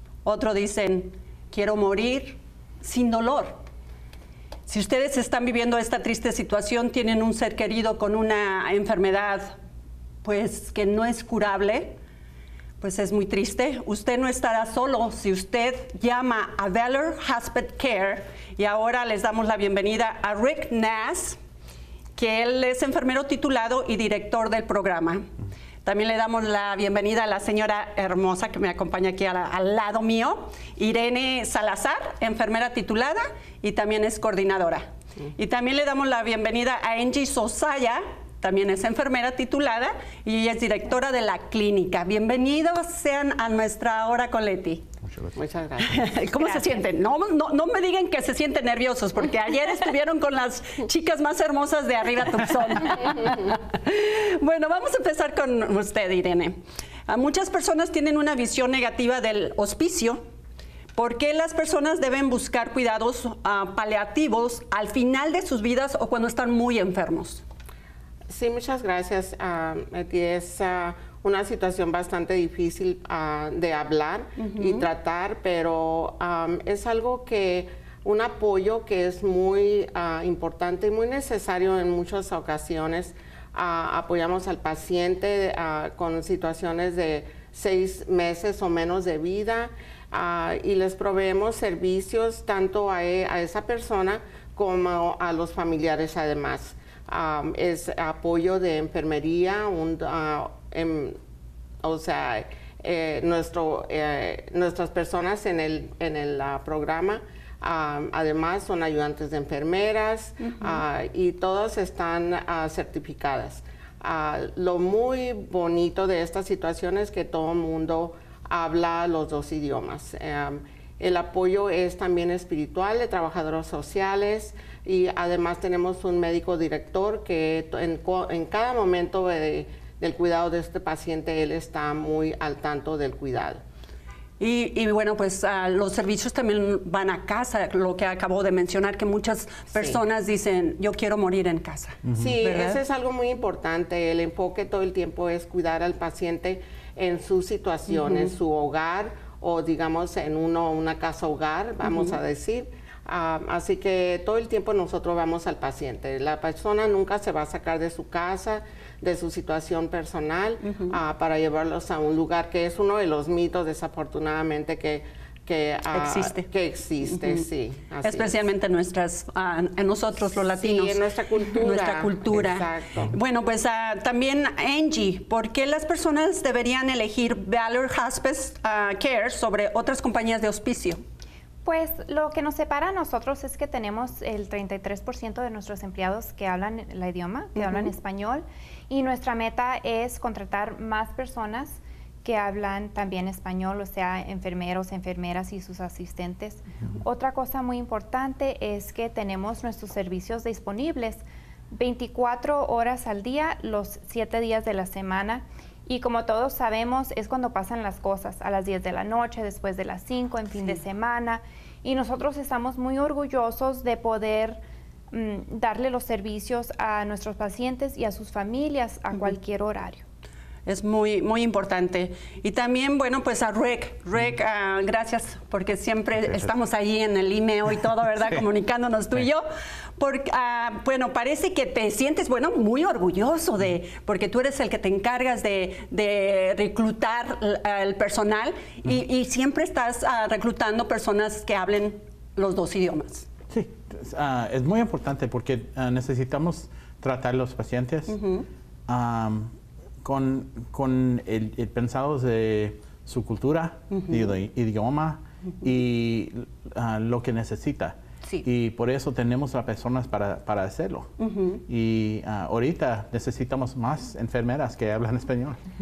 Otro dicen, quiero morir sin dolor. Si ustedes están viviendo esta triste situación, tienen un ser querido con una enfermedad pues que no es curable, pues es muy triste. Usted no estará solo si usted llama a Valor Hospital Care y ahora les damos la bienvenida a Rick Nass, que él es enfermero titulado y director del programa. También le damos la bienvenida a la señora hermosa que me acompaña aquí al, lado mío, Irene Salazar, enfermera titulada y también es coordinadora. Y también le damos la bienvenida a Angie Sosaya, también es enfermera titulada y es directora de la clínica. Bienvenidos sean a nuestra hora con Leti. Muchas gracias. ¿Cómo se sienten? No, no, no, me digan que se sienten nerviosos, porque ayer estuvieron con las chicas más hermosas de arriba Tucson. bueno, vamos a empezar con usted, Irene. muchas personas tienen una visión negativa del hospicio. ¿Por qué las personas deben buscar cuidados ah, paliativos al final de sus vidas o cuando están muy enfermos? Sí, muchas gracias. Uh, es ah, una situación bastante difícil ah, de hablar y tratar, pero es algo que, un apoyo que es muy importante y muy necesario en muchas ocasiones. apoyamos al paciente con situaciones de seis meses o menos de vida y les proveemos servicios tanto a, e, a esa persona como a los familiares además es apoyo de enfermería, un, ah, em, o sea, eh, nuestro, eh, nuestras personas en el, en el ah, programa además son ayudantes de enfermeras ah, y todas están certificadas. lo muy bonito de esta situación es que todo el mundo habla los dos idiomas. Em, el apoyo es también espiritual de trabajadores sociales, y además tenemos un médico director que en, cada momento del cuidado de este paciente él está muy al tanto del cuidado. Y, bueno, pues ah, los servicios también van a casa, lo que acabo de mencionar, que muchas personas dicen, yo quiero morir en casa. Sí, eso es algo muy importante. El enfoque todo el tiempo es cuidar al paciente en su situación, en su hogar o digamos en uno, una casa hogar, vamos a decir Ah, así que todo el tiempo nosotros vamos al paciente. La persona nunca se va a sacar de su casa, de su situación personal, ah, para llevarlos a un lugar que es uno de los mitos, desafortunadamente, que que ah, existe. Que existe, sí. Especialmente en nuestras, en nosotros los latinos. Sí, en nuestra cultura. Nuestra cultura. Exacto. Bueno, pues también Angie, ¿por qué las personas deberían elegir Valor Hospice Care sobre otras compañías de hospicio? Pues lo que nos separa a nosotros es que tenemos el 33% de nuestros empleados que hablan el idioma, que hablan español, y nuestra meta es contratar más personas que hablan también español, o sea, enfermeros, enfermeras y sus asistentes. Otra cosa muy importante es que tenemos nuestros servicios disponibles 24 horas al día, los 7 días de la semana. Y como todos sabemos, es cuando pasan las cosas, a las 10 de la noche, después de las 5, en fin de semana. Y nosotros estamos muy orgullosos de poder mm, darle los servicios a nuestros pacientes y a sus familias a cualquier horario es muy, muy importante. Y también, bueno, pues a Rick. Rick, ah, gracias porque siempre estamos ahí en el email y todo, ¿verdad? Comunicándonos tú y yo. Porque, ah, bueno, parece que te sientes, bueno, muy orgulloso de, porque tú eres el que te encargas de, reclutar el personal y, siempre estás ah, reclutando personas que hablen los dos idiomas. Sí, es muy importante porque necesitamos tratar los pacientes con, con el, pensado de su cultura, idioma y ah, lo que necesita. Y por eso tenemos las personas para, para hacerlo. Y ah, ahorita necesitamos más enfermeras que hablan español.